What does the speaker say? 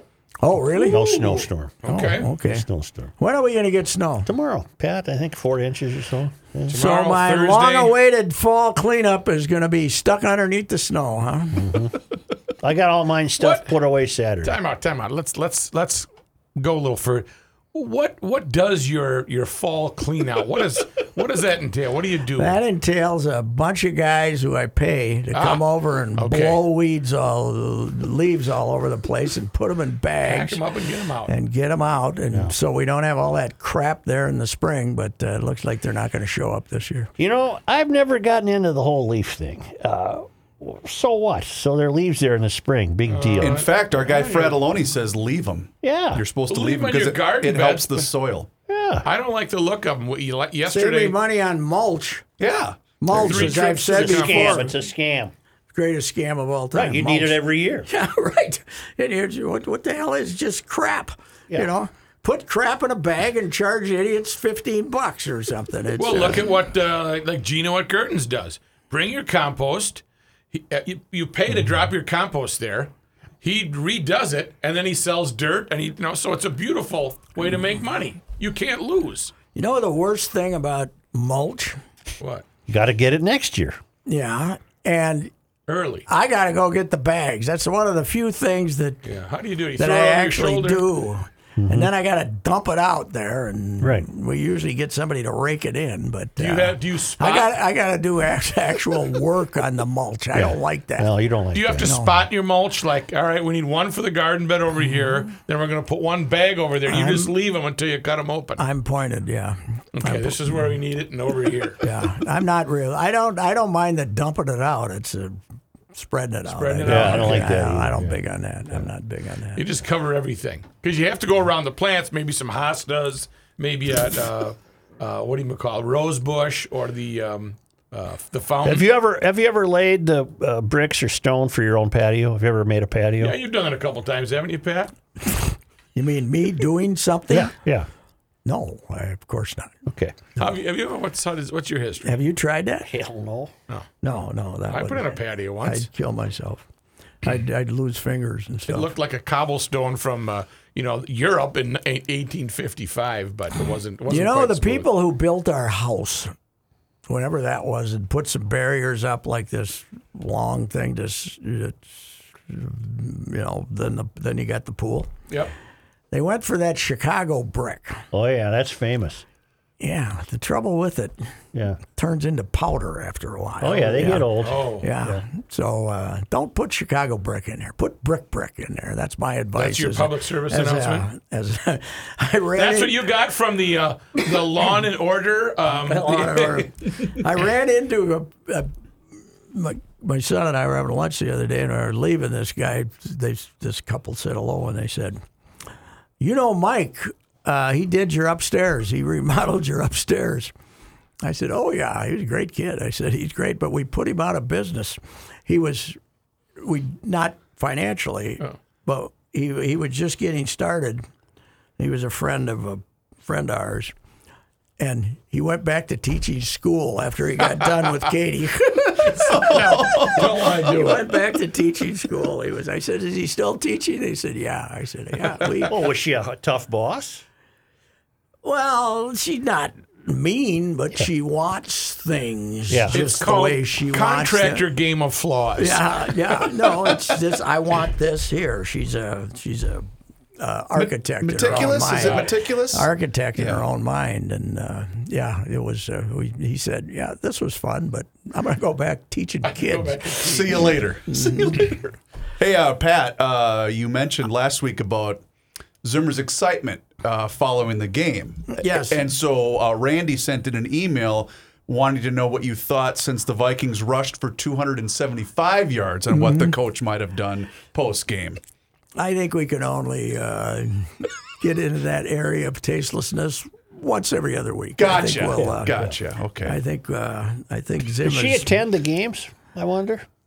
oh really? No snowstorm. Okay. Oh, okay. Snowstorm. When are we going to get snow? Tomorrow, Pat, I think four inches or so. Yeah. So Tomorrow, my Thursday. long-awaited fall cleanup is going to be stuck underneath the snow, huh? I got all mine stuff What? put away Saturday. Time out, time out. Let's let's let's go a little further. What what does your your fall clean out? What is what does that entail? What do you do? That entails a bunch of guys who I pay to come over and Ah, okay. blow weeds all leaves all over the place and put them in Pack bags them up and get them out. and get them out, and so we don't have all that crap there in the spring. But uh, it looks like they're not going to show up this year. You know, I've never gotten into the whole leaf thing. Uh, so what? So there are leaves there in the spring. Big deal. In fact, our guy Fratelloni says leave them. yeah. You're supposed to Leave leave 'em them in because your it, garden it bed. helps the soil. I don't like the look of them. What you like Save me yesterday? money on mulch. Yeah. Mulch, Three as I've trips said to it's a the before, scam. It's a scam. greatest scam of all time. Right. You mulch. need it every year. Yeah, right. And here's what, what the hell is just crap? You know, put crap in a bag and charge idiots fifteen bucks or something. It's, Well, uh, look at what uh, like, like Gino at Curtains does. Bring your compost. He, uh, you, you pay to drop your compost there. He redoes it, and then he sells dirt, and he you know. So it's a beautiful way to make money. You can't lose. You know the worst thing about mulch? What You got to get it next year. Yeah. And early? I got to go get the bags. That's one of the few things that, Yeah. How do you do it? You that throw I it over your actually shoulder? do. And then I got to dump it out there. And Mm-hmm. Right. we usually get somebody to rake it in. But Do you uh, have? Do you spot? I got I got to do act- actual work on the mulch. I don't like that. No, you don't like do you have that. to spot your mulch? Like, all right, we need one for the garden bed over Mm-hmm. here. Then we're going to put one bag over there. You just leave them until you cut them open. I'm pointed, yeah. okay, this is where we need it, and over here. Yeah, I'm not real. I don't. I don't mind the dumping it out. It's uh spreading it out. Spreading it Yeah, I don't like I that don't, I either, don't big on that. I'm not big on that. You just cover everything because you have to go around the plants. Maybe some hostas, maybe a uh, uh, what do you call it, rose bush or the um, uh, the fountain. Have you ever have you ever laid the uh, bricks or stone for your own patio? Have you ever made a patio? yeah, you've done it a couple times, haven't you, Pat? You mean me doing something? yeah. yeah. No, I, of course not. Okay. Have you, have you ever? What's how does, what's your history? Have you tried that? Hell no. No, no. That I put in a patio once. I'd kill myself. I'd, I'd lose fingers and it stuff. looked like a cobblestone from uh, you know Europe in a- 1855, but it wasn't. It wasn't you know quite the smooth. people who built our house, whenever that was, and put some barriers up like this long thing. Just you know, then the, then you got the pool. Yep. They went for that Chicago brick. Oh yeah, that's famous. Yeah, the trouble with it Yeah. turns into powder after a while. Oh yeah, they get old. Oh, Yeah. So uh, don't put Chicago brick in there. Put brick brick in there. That's my That's advice. your as a- public service as a- announcement? as a- I ran that's in- what you got from the uh, the lawn and order. Um, Lawn and Order. I ran into a, a my, my son and I were having lunch the other day, and we were leaving. This guy, they, this couple said hello, and they said, "You know, Mike, uh, he did your upstairs. He remodeled your upstairs." I said, "Oh yeah, he was a great kid." I said, "He's great, but we put him out of business. He was, we not financially, but he he was just getting started. He was a friend of a friend of ours." and he went back to teaching school after he got done with Katie. Don't wanna he do it. went back to teaching school. He was. I said, "Is he still teaching?" They said, "Yeah." I said, "Yeah." We, Oh, was she a tough boss? well, she's not mean, but she wants things Yeah. just It's the called way she wants contractor them. game of flaws. Yeah, yeah. No, it's just I want this here. She's a she's a uh, architect. in her own Meticulous? Is it mind. meticulous? architect in her own mind. And uh, yeah, it was. Uh, we, he said, "Yeah, this was fun, but I'm going to go back teaching kids." See you later. See you later. Hey, uh, Pat, uh, you mentioned last week about Zimmer's excitement uh, following the game. Yes. And so uh, Randy sent in an email wanting to know what you thought since the Vikings rushed for 275 yards and Mm-hmm. what the coach might have done post game. I think we can only uh, get into that area of tastelessness once every other week. I Gotcha. think we'll, uh, gotcha. Okay. I think uh, I think Zimmer's. Does she attend the games? I wonder.